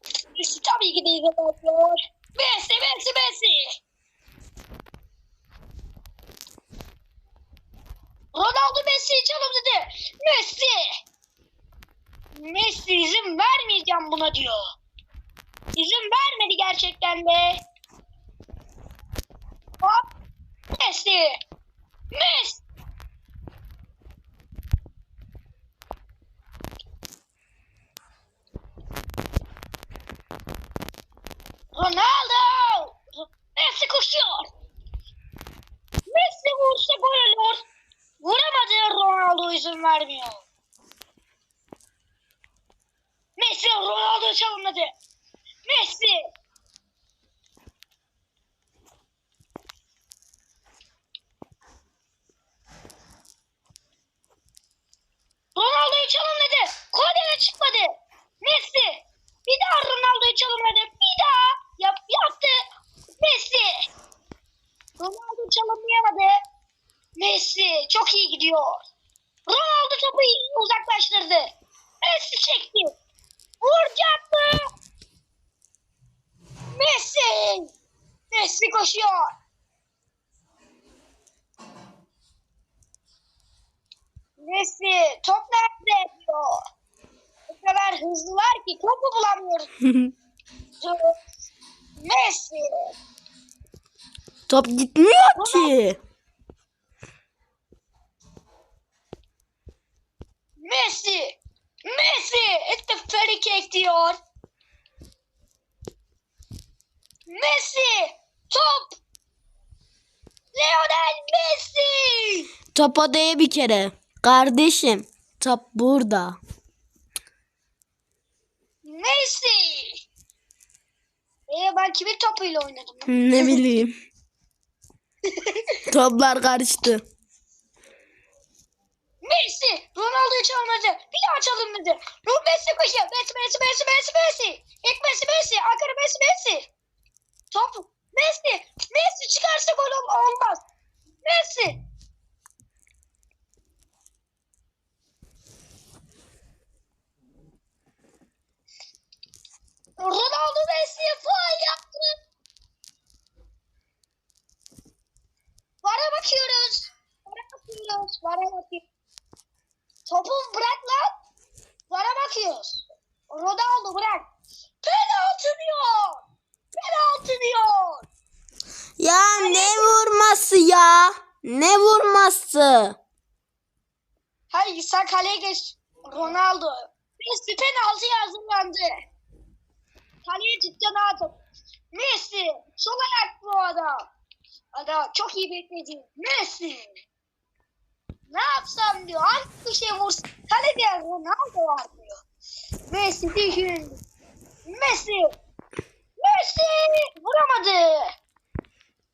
Messi tabii ki de izin Messi, Messi, Messi. Ronaldo Messi'yi çalımladı. Messi. Messi izin vermeyeceğim buna diyor. İzin vermedi gerçekten de. Hop. Messi. Messi. Ronaldo. Messi koşuyor. Messi vursa gol olur. Vuramadı Ronaldo izin vermiyor. Messi Ronaldo çalınmadı. Messi. Ronaldo'yu çalınmadı. Kornere çıkmadı. Messi. Bir daha Ronaldo'yu çalınmadı. Bir daha yap, yaptı. Messi. Ronaldo çalınmayamadı. Messi çok iyi gidiyor. Ronaldo topu uzaklaştırdı. Messi çekti. Vuracaktı. Messi. Messi koşuyor. Messi top nerede diyor. O kadar hızlılar ki topu bulamıyoruz. Messi. Top gitmiyor ki. Messi. Messi. It's the kick diyor. Messi. Top. Lionel Messi. Top odaya bir kere. Kardeşim. Top burada. Messi. Ee, ben kimin topuyla oynadım? Ne bileyim. Toplar karıştı. Messi. Ronaldo'yu çalmadı. Bir daha çalınmadı. Ruh Messi koşuyor. Messi, Messi, Messi, Messi, Messi. İlk Messi, Messi. Arkada Messi, Messi. Top. Messi. Messi çıkarsa gol ol- olmaz. Messi. Ronaldo Messi'ye faal yaptı. Vara bakıyoruz. Vara bakıyoruz. Vara bakıyoruz. Topu bırak lan. Vara bakıyoruz. Ronaldo bırak. Penaltı diyor. Penaltı diyor. Ya ne vurması ya? Ne vurması? Hayır sen kaleye geç. Ronaldo. Messi penaltı hazırlandı. Kaleye cidden atıp. Messi. Sol ayak bu adam. Adam çok iyi bekledi. Messi. Ne yapsam diyor. Hangi bir şey vursun. Kalede Ronaldo var diyor. Messi düşün. Messi. Messi. Vuramadı.